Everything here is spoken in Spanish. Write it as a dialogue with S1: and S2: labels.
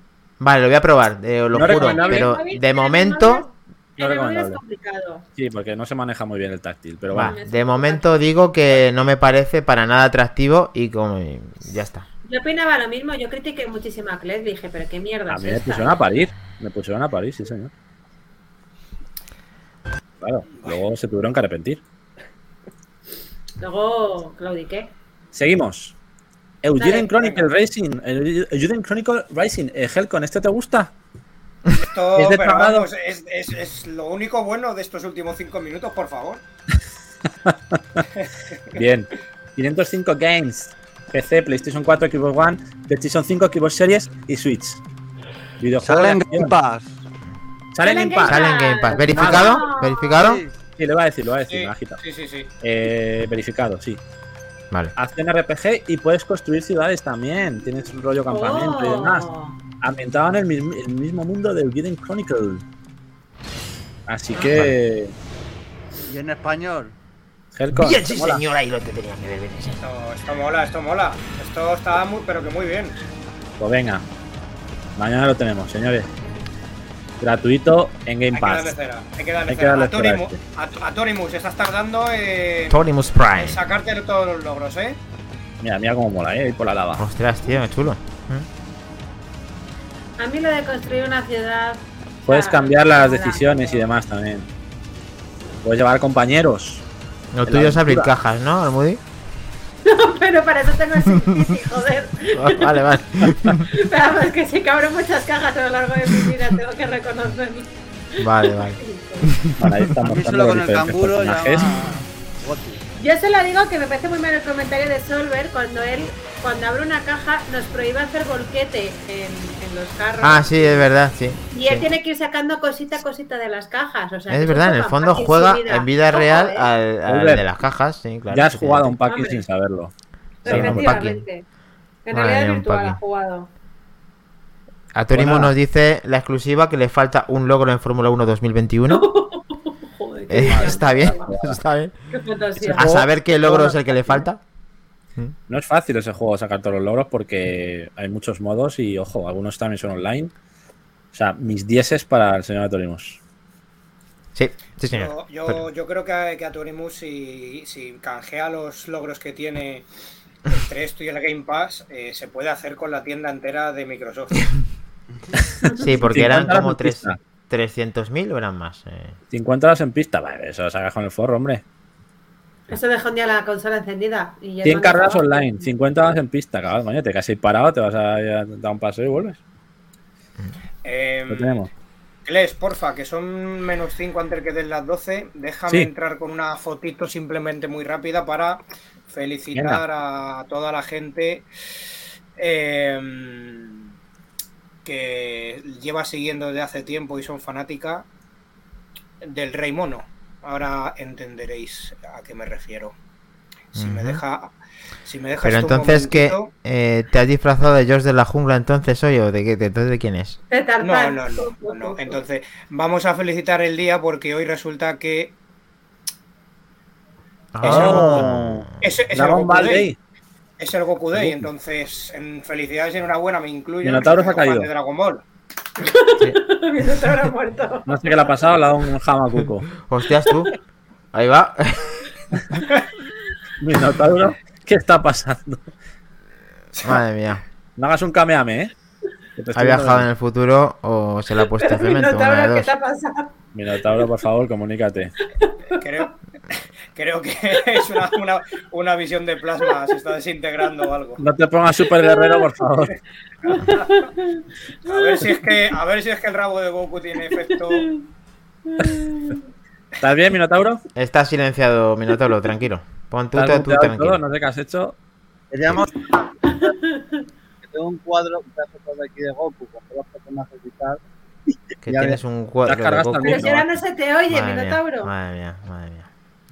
S1: Vale, lo voy a probar, eh, os lo
S2: No
S1: juro.
S2: recomendable.
S1: Pero de momento,
S2: No
S3: en el móvil es
S2: recomendable.
S3: complicado.
S2: Sí, porque no se maneja muy bien el táctil, pero
S1: va,
S2: bueno.
S1: de momento digo que no me parece para nada atractivo y como ya está.
S3: Yo opinaba lo mismo, yo critiqué muchísimo a Kled, dije, pero qué mierda
S2: A
S3: es
S2: mí me
S3: esta?
S2: pusieron a parir. Me pusieron a parir, sí, señor. Claro, luego se tuvieron que arrepentir.
S3: Luego claudiqué.
S2: Seguimos. Eugene
S3: Dale,
S2: Chronicle Racing. Eu- Eugene Chronicle Racing. Eh, Helcon, ¿este te gusta?
S4: Esto,
S2: Es de
S4: pero vamos, es, es- es lo único bueno de estos últimos cinco minutos, por favor.
S2: Bien. 505 Games. PC, PlayStation 4, Xbox One, PlayStation 5, Xbox Series y Switch. Videojuego
S5: Sale en
S2: de acción.
S5: Game Pass.
S2: Salen en paz.
S1: Sale en Game Pass. ¿Verificado? ¿Verificado?
S5: Sí.
S2: Sí, le voy a decir, le voy a decir,
S4: Sí,
S2: me ha agitado.
S4: sí, sí, sí.
S2: Eh, verificado, sí.
S1: Vale.
S2: Acción RPG y puedes construir ciudades también. Tienes un rollo campamento y demás.
S3: Oh.
S2: Ambientado en el mismo, el mismo mundo de Eugene Chronicle. Así que.
S5: Y en español.
S2: Helcon,
S1: Bien,
S2: ¿te
S1: sí,
S2: mola?
S1: señor, ahí lo te tenía que ver. bien, sí.
S4: Esto, esto mola, esto mola. Esto está muy, pero que muy bien.
S2: Pues venga. Mañana lo tenemos, señores. Gratuito en Game
S4: Hay que darle
S2: Pass.
S4: cera. Hay que darle
S2: Hay que
S4: cera.
S2: darle
S4: a,
S2: cera a
S4: Torimus, a, Torimus, estás tardando en,
S1: Torimus Prime.
S4: en sacarte todos los logros, ¿eh?
S2: Mira, mira cómo mola, eh. Ahí por la lava.
S1: Ostras, tío, qué chulo.
S3: A mí lo de construir una ciudad.
S2: Puedes cambiar las decisiones y demás también. Puedes llevar compañeros.
S1: Lo tuyo es abrir cajas, ¿no, Almudi?
S3: Pero para eso tengo el SimCity, joder.
S1: vale, vale.
S3: Pero vamos, que sí que abro muchas cajas a lo largo de mi vida, tengo que reconocerlo.
S1: Vale, vale.
S2: Vale, ahí
S5: A
S2: estamos
S5: solo con el canguro ya va.
S3: Yo se lo digo que me parece muy mal el comentario de Solver cuando él, cuando abre una caja, nos prohíbe hacer volquete en, en los carros.
S1: Ah, sí, es verdad, sí.
S3: Y él
S1: sí.
S3: tiene que ir sacando cosita a cosita de las cajas. O sea, que
S1: Es verdad, en el fondo juega en vida
S3: Ojo,
S1: real
S3: ¿eh?
S1: al, de las cajas, sí, claro.
S2: Ya has jugado
S1: sí.
S2: un packing
S3: Hombre.
S2: sin saberlo.
S1: Sí, un
S3: Efectivamente. En
S1: Madre
S3: realidad virtual
S1: paqui.
S3: ha jugado.
S1: A nos dice la exclusiva que le falta un logro en Fórmula 1 2021.
S3: Joder,
S1: Eh, está bien, está bien.
S3: Qué fantasía.
S1: A saber qué logro es el que le falta.
S2: No es fácil ese juego sacar todos los logros porque hay muchos modos y, ojo, algunos también son online. O sea, mis dieces para el señor Atorimos.
S1: Sí, sí, señor.
S4: Yo, yo, yo creo que que a Torimus, si, si canjea los logros que tiene entre esto y el Game Pass, eh, se puede hacer con la tienda entera de Microsoft.
S1: Sí, porque eran
S2: 50
S1: como tres-
S2: pista.
S1: 300.000 o eran más. Eh,
S2: 50 horas en pista, vale, eso lo sacas con el forro, hombre.
S3: Eso deja un día la consola encendida. Y ya
S2: 100
S3: no
S2: carreras online, 50 horas en pista, cabrón, coño, te quedas ahí parado, te vas a, a dar un paseo y vuelves.
S4: Eh,
S2: Lo tenemos.
S4: Kles, porfa, que son menos 5 antes que den las 12. Déjame
S2: Sí.
S4: entrar con una fotito simplemente muy rápida para felicitar a toda la gente eh, que lleva siguiendo desde hace tiempo y son fanática del Rey Mono. Ahora entenderéis a qué me refiero. Si me deja. Si me dejas
S1: Pero entonces, ¿qué?
S4: momentito-
S1: Eh, ¿Te has disfrazado de George de la jungla entonces hoy o de, de, entonces de quién es?
S3: De
S4: No, no, no, no, no. Entonces, vamos a felicitar el día porque hoy resulta que
S1: Ah.
S4: Es, es el
S2: Dragon
S4: Goku
S2: Ball
S4: Day.
S2: Day.
S4: Es el Goku Day, entonces en felicidades y enhorabuena me incluyo.
S2: Minotauro se ha caído.
S4: de Dragon Ball.
S3: Minotauro ha muerto.
S2: No sé qué le ha pasado, le ha dado un jamacuco.
S1: Hostias, tú. Ahí va.
S2: Minotauro, ¿qué está pasando?
S1: Madre mía.
S2: No hagas un kameame, ¿eh?
S1: ¿Ha viajado en el futuro o se le ha puesto cemento?
S3: Minotauro, ¿qué te ha pasado?
S2: Minotauro, por favor, comunícate.
S4: Creo, creo que es una, una, una visión de plasma, se está desintegrando o algo.
S2: No te pongas super guerrero, por favor.
S4: A ver si es que, a ver si es que el rabo de Goku tiene efecto.
S2: ¿Estás bien, Minotauro?
S1: Está silenciado, Minotauro, tranquilo. Pon tú,
S2: ¿Estás
S1: tú,
S2: todo?
S1: tranquilo.
S2: No sé qué has hecho.
S5: Queríamos. que tengo un cuadro, un pedazo de aquí de Goku con todos los personajes y tal.
S1: Que tienes un cuadro de Goku.
S3: Pero si ahora no se te oye,
S1: Madre mía,
S3: Minotauro.
S1: madre mía, madre mía.